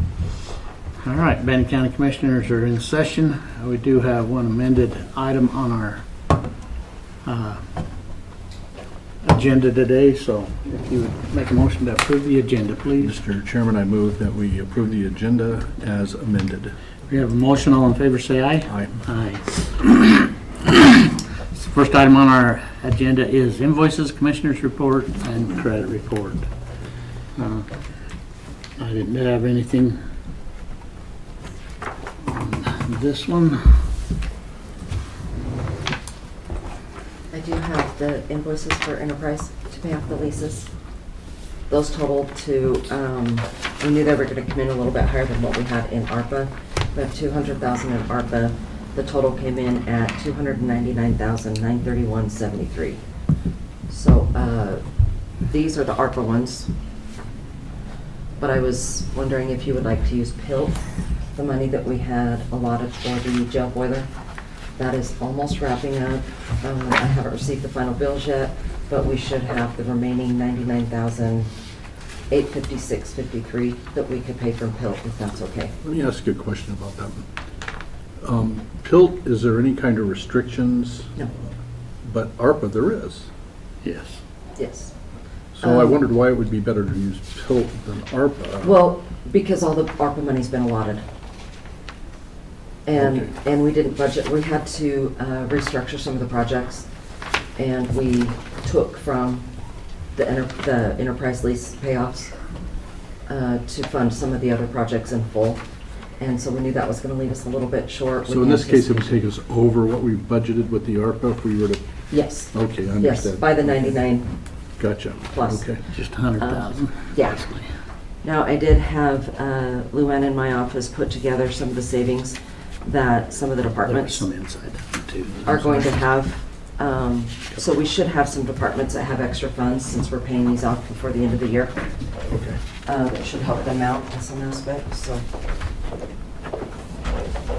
All right, Bannock County Commissioners are in session. We do have one amended item on our uh, agenda today, so if you would make a motion to approve the agenda, please. Mr. Chairman, I move that we approve the agenda as amended. We have a motion, all in favor, say aye. Aye. Aye. First item on our agenda is invoices, Commissioners' report, and credit report. Uh, I didn't have anything on this one. I do have the invoices for Enterprise to pay off the leases. Those totaled to, um, we knew they were gonna come in a little bit higher than what we had in ARPA. We have two hundred thousand in ARPA. The total came in at two hundred ninety-nine thousand, nine thirty-one, seventy-three. So, uh, these are the ARPA ones. But I was wondering if you would like to use PILT, the money that we had allotted for the jail boiler. That is almost wrapping up. Um, I haven't received the final bills yet, but we should have the remaining ninety-nine thousand, eight fifty-six, fifty-three that we could pay from PILT, if that's okay. Let me ask you a question about that. Um, PILT, is there any kind of restrictions? No, But ARPA, there is. Yes. yes. So I Um, wondered why it would be better to use PILT than ARPA. Well, because all the ARPA money's been allotted. And, Okay. and we didn't budget, we had to uh, restructure some of the projects, and we took from the enter- the enterprise lease payoffs uh, to fund some of the other projects in full, and so we knew that was gonna leave us a little bit short. So with in this case, it would anticipation. take us over what we budgeted with the ARPA if we were to, Yes, okay, I yes, understand. by the 99 Gotcha. plus. Okay. Just a hundred thousand. Um, yeah. basically. Now, I did have uh, Luann in my office put together some of the savings that some of the There was departments some inside that one, too. are going to have, um, so we should have some departments that have extra funds since we're paying these off before the end of the year. Okay. Uh, That should help them out in some aspects, so.